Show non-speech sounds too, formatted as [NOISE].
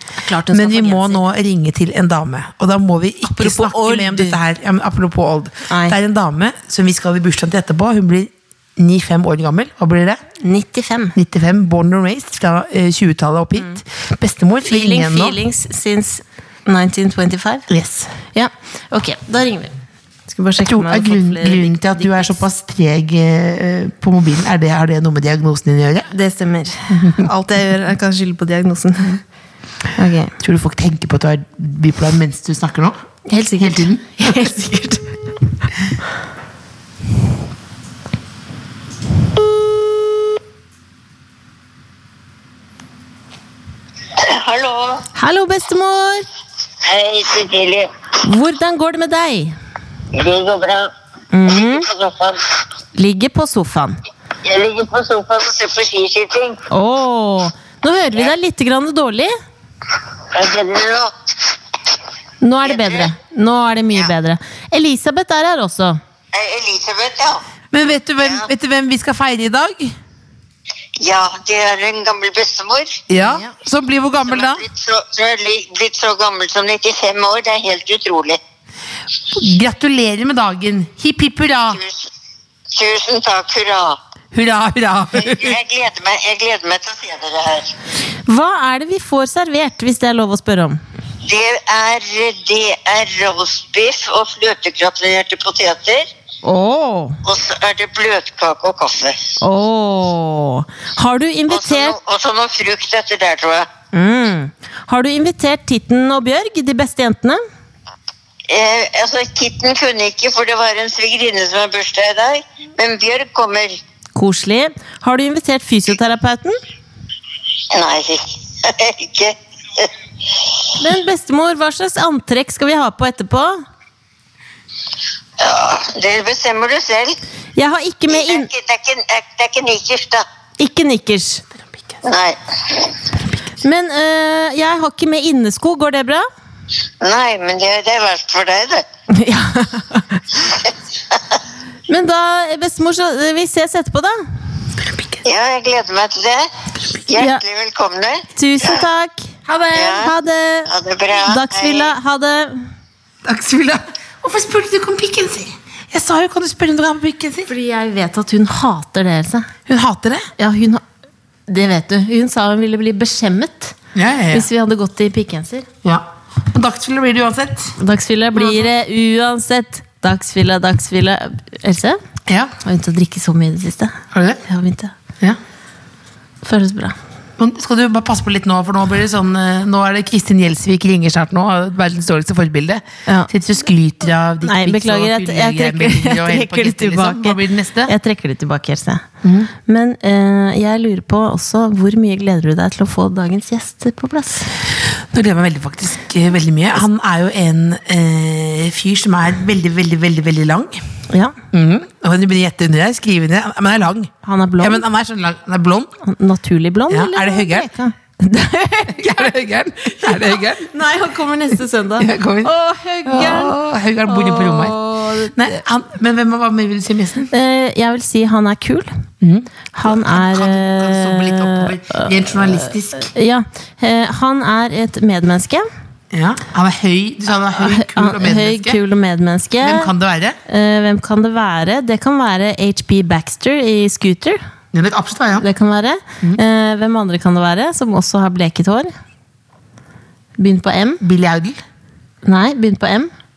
Klart hun skal Men vi få må genser. nå ringe til en dame. Og da må vi ikke Apropos snakke old. mer om dette her. Ja, men apropos old. Nei. Det er en dame som vi skal i bursdagen til etterpå. Hun blir 9-5 år gammel. Hva blir det? 95. 95, born and raised fra eh, 20-tallet opp hit. Bestemor. vi Mm. Feeling ringer henne nå. feelings since 1925. Yes. Ja, ok, da ringer vi. Skal vi bare sjekke Tror, om jeg er har fått grunnen, flere grunnen dikt- til at du er dikt- såpass treg eh, på mobilen, er det, har det noe med diagnosen din å gjøre? Det stemmer. Alt jeg gjør, jeg kan skylde på diagnosen. Ok, Tror du folk tenker på at du er bipolar mens du snakker nå? [LAUGHS] Helt sikkert. Hele tiden? Helt sikkert. Hallo. Hallo, bestemor! Hei, Cecilie. Hvordan går det med deg? Det går bra. Jeg Mhm. ligger på sofaen. Ligger på sofaen. Jeg ligger på sofaen og ser på skiskyting. Åh, nå hører vi deg litt grann dårlig. Er det bedre nå? Nå er det bedre. Nå er det mye bedre. Elisabeth er her også. Eh, Elisabeth, ja. Men vet du, hvem, vet du hvem vi skal feire i dag? Ja, det er en gammel bestemor. Ja. Som blir hvor Som gammel da? er blitt så, som er li- blitt så gammel som 95 år. Det er helt utrolig. Gratulerer med dagen. Hipp hipp hurra. Tusen, tusen takk, hurra. Hurra, hurra. Jeg gleder, meg, jeg gleder meg til å se dere her. Hva er det vi får servert, hvis det er lov å spørre om? Det er, det er roastbiff og fløtegratinerte poteter. Åh, Og så er det bløtkake og kaffe. åh. Har du Og så invitert no- og så noe frukt etter der, tror jeg. mm. Har du invitert Titten og Bjørg, de beste jentene? Eh, altså, Kitten kunne ikke, for det var en svigerinne som har bursdag i dag. Men Bjørg kommer. Koselig. Har du invitert fysioterapeuten? Nei, [LAUGHS] ikke. Men bestemor, hva slags antrekk skal vi ha på etterpå? Det bestemmer du selv. Jeg har ikke Det med er inn... ikke, det er ikke, det er ikke nikkers, da. Ikke nikkers. Nei. Men øh, jeg har ikke med innesko, går det bra? [LAUGHS] Nei, men det, det er verst for deg, det. ja. Men da, bestemor, så øh, vi ses etterpå, da. Ja, jeg gleder meg til det. Hjertelig velkomne. Tusen takk. Ha det. Ja. Ha det. Ha det bra. Dagsvilla, ha det. Takk skal du ha. Hvorfor spurte du ikke om pikken sin? Jeg sa jo, kan du spørre om du har på pikken sin? Fordi jeg vet at hun hater det, Else. Hun hater det. Ja, hun ha... Det vet du. Hun sa hun ville bli beskjemmet Ja, ja, hvis vi hadde gått i pikkgenser. ja. På dagsfylla blir det uansett. Dagsfylla blir det uansett. Dagsfylla, dagsfylla. Else, jeg Ja, har begynt å drikke så mye i det siste. har du det? Jeg har begynt det. Ja. Føles bra. Men skal du bare passe på litt nå, for nå blir det sånn eh, Nå er det Kristin Gjelsvik ringer snart nå, har verdens dårligste forbilde. Ja. Sitter og skryter av ditt Nei, beklager. Jeg, jeg, [LAUGHS] trekker, jeg trekker det tilbake. liksom. Hva blir det neste? Mhm. Jeg trekker det tilbake, Else. Men eh, jeg lurer på også hvor mye gleder du deg til å få dagens gjest på plass? Nå gleder jeg meg veldig, faktisk, eh, veldig mye. Han er jo en eh, fyr som er veldig, veldig, veldig, veldig lang. Ja. Mm. Og du begynner å gjette under deg, skrive ned. Men han er lang. Han er blond. Ja, men han er sånn lang. Han er [LAUGHS] blond. Naturlig blond, Ja, eller? er det høggeren? Bleka? er det høggeren? Er det høggeren? Nei, han kommer neste søndag. [LAUGHS] Ja, kom inn. Å, høggeren! Åh, Høggeren bor inne på rommet her. Nei, han, men hvem hva mer vil du si om gjesten? Eh, jeg vil si han er kul. Han Han er kan, kan zoome litt eh, oppover, rent journalistisk. Ja. eh, Han er et medmenneske. Ja, han er høy, du sa han er høy, kul og Han- Ah, Høy, medmenneske. kul og medmenneske. Hvem kan det være? Eh, Hvem kan det være? Det kan være HB Baxter i Scooter. Det er absolutt være han. Det kan være. Eh, Hvem andre kan det være som også har bleket hår? Begynn på M. Billy Audel. Nei, begynn på M.